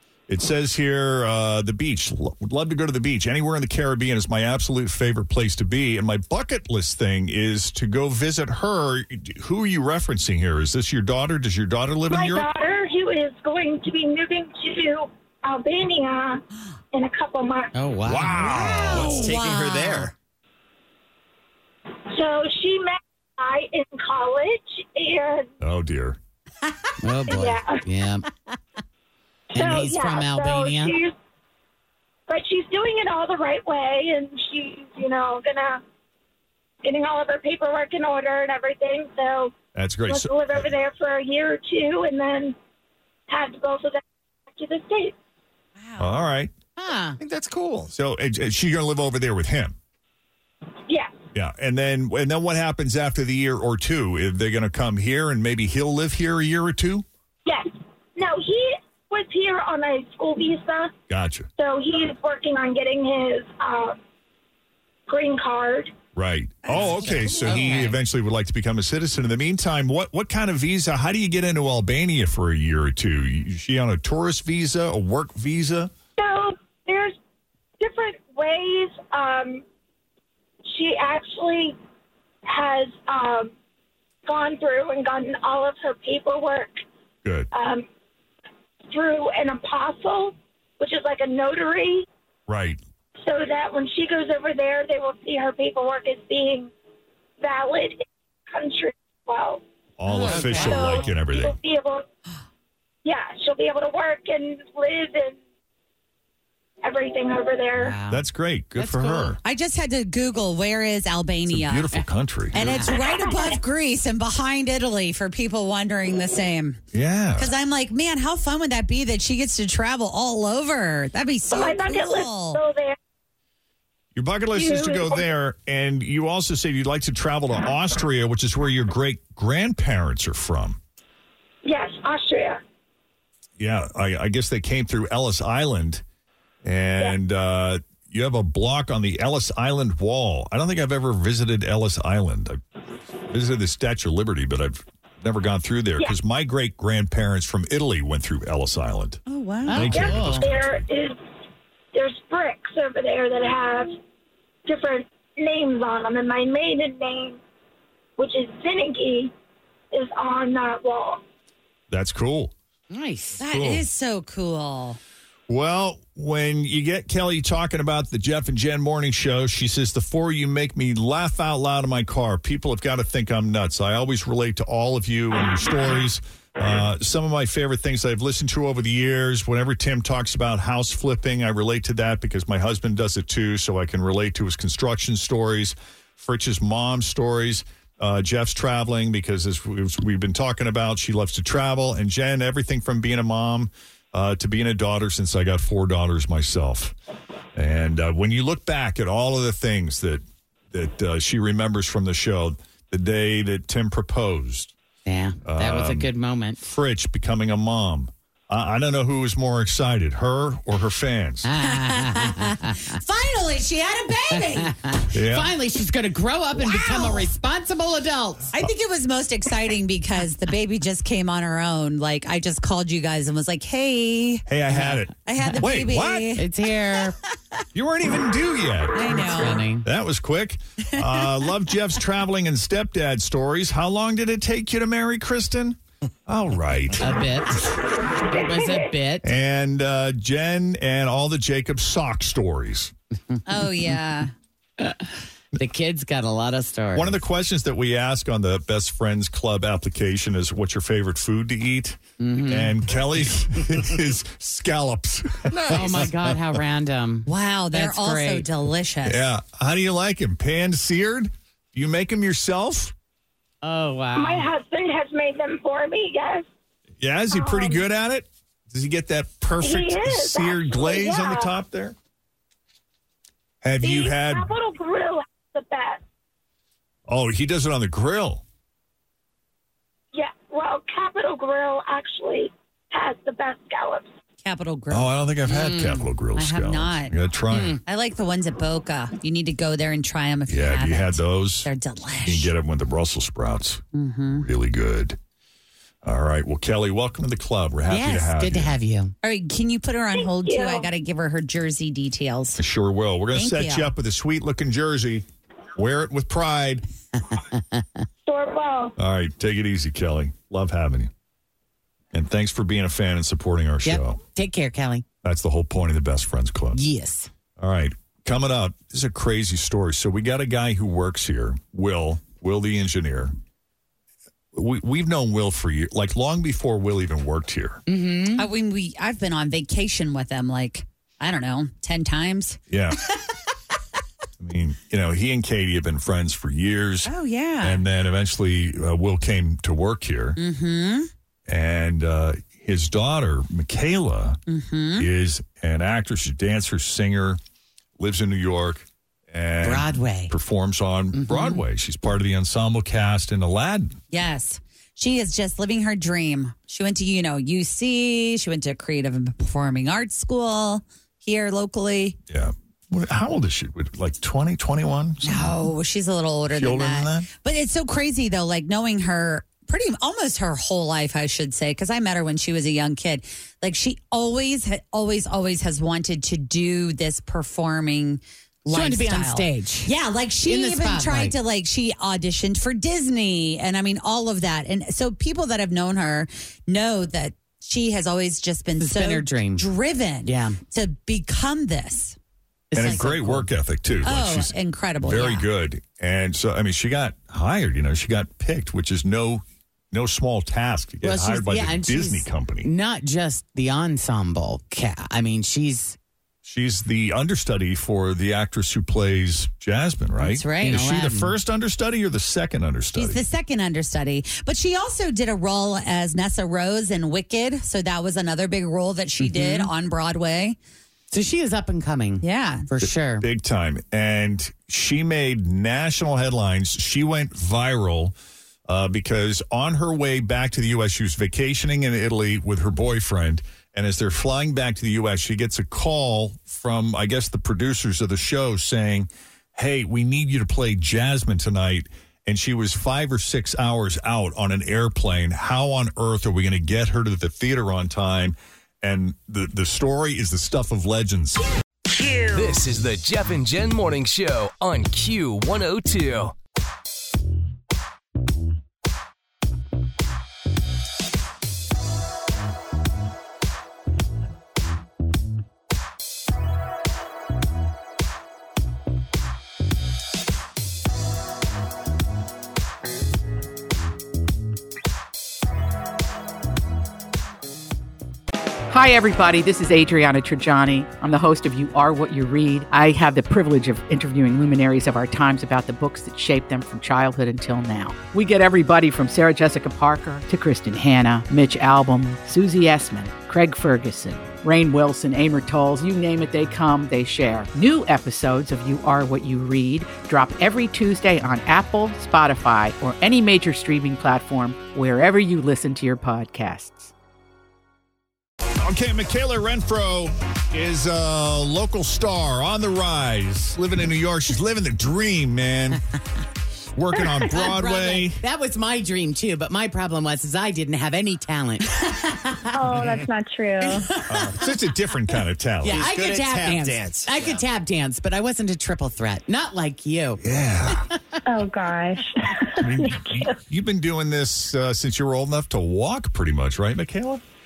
It says here uh, the beach. Lo- Would love to go to the beach. Anywhere in the Caribbean is my absolute favorite place to be. And my bucket list thing is to go visit her. Who are you referencing here? Is this your daughter? Does your daughter live My in Europe? daughter, who is going to be moving to Albania in a couple months. Oh wow! Wow! Oh, What's taking her Wow. there? So she met I in college, and Oh dear. Oh boy. Yeah. Yeah. so, And he's yeah, from so Albania. she's- but she's doing it all the right way, and she's, you know, gonna getting all of her paperwork in order and everything. So That's great. Let's So, live over there for a year or two, and then have both of them back to the states. all right. Huh. I think that's cool. So is is she going to live over there with him? Yeah. Yeah, and then and then what happens after the year or two? If they're going to come here and maybe he'll live here a year or two? Yes. No, he was here on a school visa, Gotcha. so he's working on getting his uh, green card. Right. Oh, okay. So he eventually would like to become a citizen. In the meantime, what what kind of visa? How do you get into Albania for a year or two? Is she on a tourist visa, a work visa? So there's different ways. Um, she actually has um, gone through and gotten all of her paperwork Good. um, through an apostle, which is like a notary. Right. so that when she goes over there, they will see her paperwork as being valid in the country as well. All Okay. official like and She'll everything. be able, yeah, she'll be able to work and live and everything over there. That's great. Good for her. I just had to Google where is Albania. Beautiful country. And it's right above Greece and behind Italy for people wondering the same. Yeah. Because I'm like, man, how fun would that be that she gets to travel all over? That'd be so Oh, But my bucket list is cool. still there. Your bucket list is to go there, and you also said you'd like to travel to Austria, which is where your great grandparents are from. Yes, Austria. Yeah, I, I guess they came through Ellis Island, and uh, you have a block on the Ellis Island wall. I don't think I've ever visited Ellis Island. I visited the Statue of Liberty, but I've never gone through there because my great grandparents from Italy went through Ellis Island. Oh wow! Thank you. Yeah, there is there's bricks over there that have different names on them, and my maiden name, which is Zinnigy, is on that wall. That's cool. Nice. That is Cool. so cool. Well, when you get Kelly talking about the Jeff and Jen morning show, she says, The four of you make me laugh out loud in my car. People have got to think I'm nuts. I always relate to all of you and your stories. Uh, some of my favorite things I've listened to over the years, whenever Tim talks about house flipping, I relate to that because my husband does it too, so I can relate to his construction stories, Fritch's mom stories. Uh, Jeff's traveling because, as we- as we've been talking about, she loves to travel. And Jen, everything from being a mom uh, to being a daughter since I got four daughters myself. And uh, when you look back at all of the things that that uh, she remembers from the show, the day that Tim proposed, yeah, that was a Um, good moment. Fritch becoming a mom, I I don't know who was more excited, her or her fans. Ah. Finally, she had a baby. Yeah. Finally, she's going to grow up and become a responsible adult. I think it was most exciting because the baby just came on her own. Like I just called you guys and was like, "Hey, Hey, I had it. I had the Wait, baby. what? It's here." You weren't even due yet. I know. That was quick. Uh, love Jeff's traveling and stepdad stories. How long did it take you to marry Kristen? All right. A bit. It was a bit. And uh, Jen and all the Jacob sock stories. Oh yeah. The kid's got a lot of stories. One of the questions that we ask on the Best Friends Club application is what's your favorite food to eat? Mm-hmm. And Kelly's is scallops. Oh my God, how random. Wow, they're That's also great. delicious. Yeah. How do you like them? Pan seared? Do you make them yourself? Oh, wow. My husband has made them for me, yes. Yeah, is he pretty good at it? Does he get that perfect Oh, um, He is, seared actually, glaze on the yeah. top there? Have you The had? Capital Grill is the best. Oh, he does it on the grill. Yeah, well, Capital Grill actually has the best scallops. Capital Grill. Mm. Oh, I don't think I've had Capitol Grill I have scallops. not. Mm. You gotta try 'em. I like the ones at Boca. You need to go there and try them if you Yeah, if have you had those, They're delicious. you can get them with the Brussels sprouts. Really good. All right. Well, Kelly, welcome to the club. We're happy to Yes, have Good to you. have you. All right, can you put her on hold too? I got to give her her jersey details. I sure will. We're gonna Thank set you. you. up with a sweet looking jersey. Wear it with pride. Store well. All right. Take it easy, Kelly. Love having you. And thanks for being a fan and supporting our show. Take care, Kelly. That's the whole point of the Best Friends Club. Yes. All right. Coming up, this is a crazy story. So we got a guy who works here, Will, Will the engineer. We, we've known Will for years, like long before Will even worked here. I mean, we I've been on vacation with them like I don't know ten times. Yeah. I mean, you know, he and Katie have been friends for years. Oh yeah. And then eventually uh, Will came to work here. Mm-hmm. And uh, his daughter, Michaela, Mm-hmm. Mm-hmm. is an actress, a dancer, singer, lives in New York. And Broadway. performs on Broadway. She's part of the ensemble cast in Aladdin. Yes. She is just living her dream. She went to, you know, UC. She went to creative and performing arts school here locally. Yeah. What- How old is she? Would- Like 20, 21? No, she's a little older, She than, older that. than that? But it's so crazy though, like knowing her pretty almost her whole life, I should say, because I met her when she was a young kid. Like she always had always, always has wanted to do this performing. She wanted to be on lifestyle. stage. Yeah, like she In the even spotlight. tried to like she auditioned for Disney and I mean all of that. And so people that have known her know that she has always just been It's so been her dream. driven Yeah. to become this. and a like- great work ethic, too. Like, oh, she's incredible. very yeah. good. And so, I mean, she got hired, you know, she got picked, which is no no small task to get Well, she's- hired by yeah, the and Disney she's company. Not just the ensemble cat. I mean, she's She's the understudy for the actress who plays Jasmine, right? That's right. Is she the Aladdin. first understudy or the second understudy? She's the second understudy, but she also did a role as Nessa Rose in Wicked, so that was another big role that she did on Broadway. so she is up and coming Yeah, for sure. Big time. And she made national headlines. She went viral uh, because on her way back to the U.S., she was vacationing in Italy with her boyfriend. And as they're flying back to the U.S., she gets a call from, I guess, the producers of the show saying, Hey, we need you to play Jasmine tonight. And she was five or six hours out on an airplane. How on earth are we going to get her to the theater on time? And the, the story is the stuff of legends. This is the Jeff and Jen Morning Show on Q102. Hi, everybody. This is Adriana Trajani. I'm the host of You Are What You Read. I have the privilege of interviewing luminaries of our times about the books that shaped them from childhood until now. We get everybody from Sarah Jessica Parker to Kristen Hanna, Mitch Albom, Susie Essman, Craig Ferguson, Rain Wilson, Amor Tolls, you name it, they come, they share. New episodes of You Are What You Read drop every Tuesday on Apple, Spotify, or any major streaming platform wherever you listen to your podcasts. Okay, Michaela Renfro is a local star on the rise, living in New York. She's living the dream, man. Working on Broadway. That was my dream too, but my problem was is I didn't have any talent. Oh, that's not true. Uh, it's just a different kind of talent. yeah, I could tap, dance. I could tap dance, but I wasn't a triple threat. Not like you. Yeah. oh gosh. I mean, you. have been doing this uh, since you were old enough to walk, pretty much, right, Michaela?